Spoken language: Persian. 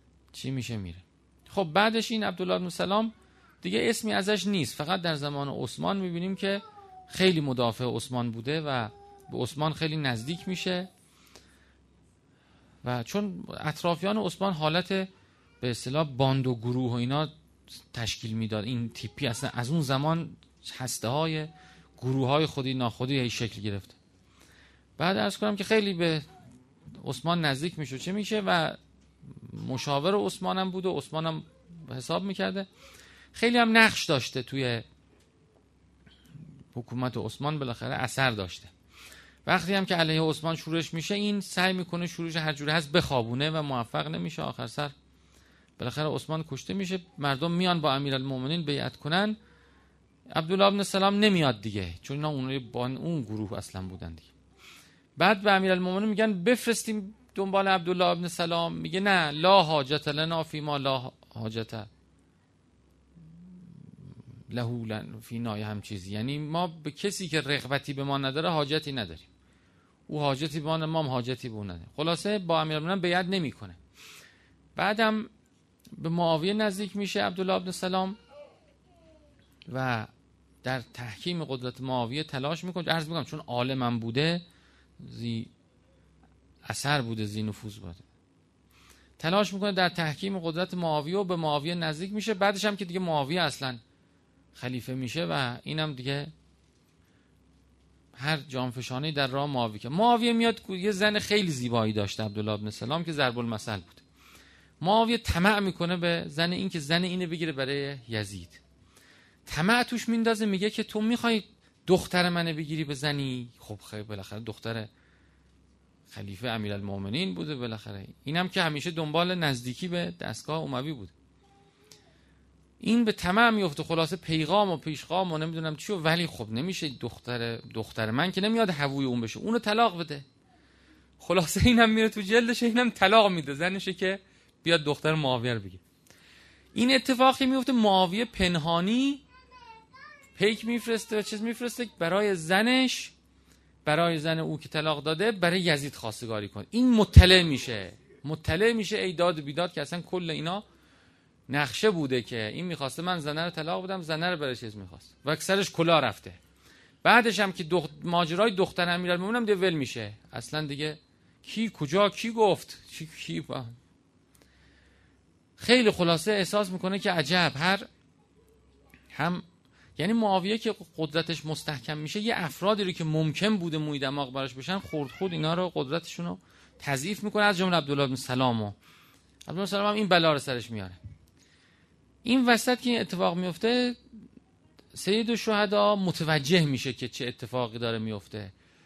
چی میشه؟ میره. خب بعدش این عبدالله بن سلام دیگه اسمی ازش نیست. فقط در زمان عثمان می‌بینیم که خیلی مدافع عثمان بوده و به عثمان خیلی نزدیک میشه. و چون اطرافیان عثمان حالت به اصطلاح باند و گروه و اینا تشکیل می‌داد. این تیپی اصلا از اون زمان هسته های گروه های خودی ناخودی هی شکل گرفته بعد ارز کنم که خیلی به عثمان نزدیک میشه چه میشه؟ و مشاور عثمان هم بود و عثمان حساب می‌کرده. خیلی هم نقش داشته توی حکومت عثمان. بالاخره اثر داشته. وقتی هم که علیه عثمان شورش میشه این سعی می‌کنه شورش هر جوره هست بخوابونه و موفق نمیشه. آخر سر بالاخره عثمان کشته میشه. مردم میان با امیرالمومنین بیعت کنن. عبدالله بن سلام نمیاد دیگه چون اینا اون با اون گروه اصلا بودن دیگه. بعد به امیرالمومنین میگن بفرستیم دنبال عبدالله ابن سلام. میگه نه لا حاجت لنا فی ما لا حاجت لهو فی نای هم چیزی. یعنی ما به کسی که رغبتی به ما نداره حاجتی نداریم. او حاجتی به ما ما حاجتی به نداریم خلاصه با امیرالمومنین بیعت نمی‌کنه. بعدم به معاویه نزدیک میشه عبدالله ابن سلام و در تحکیم قدرت معاویه تلاش می‌کنه. عرض می‌کنم چون عالمم بوده زی اثر بوده زی نفوذ بوده. تلاش می‌کنه در تحکیم قدرت معاویه و به معاویه نزدیک میشه. بعدش هم که دیگه معاویه اصلا خلیفه میشه و اینم دیگه هر جانفشانی در راه معاویه که معاویه میاد یه زن خیلی زیبایی داشته عبدالله ابن سلام که ضرب المثل بود. معاویه طمع می‌کنه به زن این که زن اینو بگیره برای یزید. طمع توش میندازه میگه که تو می‌خوای دختر منو بگیری به زنی؟ خب خیلی بالاخره دختر خلیفه امیرالمومنین بوده بالاخره. اینم که همیشه دنبال نزدیکی به دستگاه اموی بود. این به طمع میفته. خلاصه پیغام و پیشقام و نمی‌دونم چی ولی خب نمیشه دختر دختر من که نمیاد هووی اون بشه. اونو طلاق بده. خلاصه اینم میره تو جلدش اینم طلاق میده. زنشه که بیاد دختر معاویه رو بگه. این اتفاقی میفته. معاویه پنهانی پیک میفرسته و چیز میفرسته برای زنش برای زن او که طلاق داده برای یزید خواستگاری کن این مطلع میشه. مطلع میشه ای داد و بیداد که اصلا کل اینا نقشه بوده که این می‌خواسته من زنه رو طلاق بدم زنه رو برای چیز می‌خواست؟ و اکثرش کلا رفته. بعدش هم که دخ... ماجرای دختر امیرالمومنین هم ول میشه. اصلا دیگه کی کجا کی گفت؟ کی کی با... خیلی خلاصه احساس می‌کنه که عجب. هر هم یعنی معاویه که قدرتش مستحکم میشه یه افرادی رو که ممکن بوده موی دماغ براش بشن خورد خود اینا رو قدرتشون رو تضعیف می‌کنه. از جمله عبدالله بن سلام عبدالله سلام هم این بلا رو سرش میاره. این وسط که این اتفاق میفته سید شهدا متوجه میشه که چه اتفاقی داره میفته.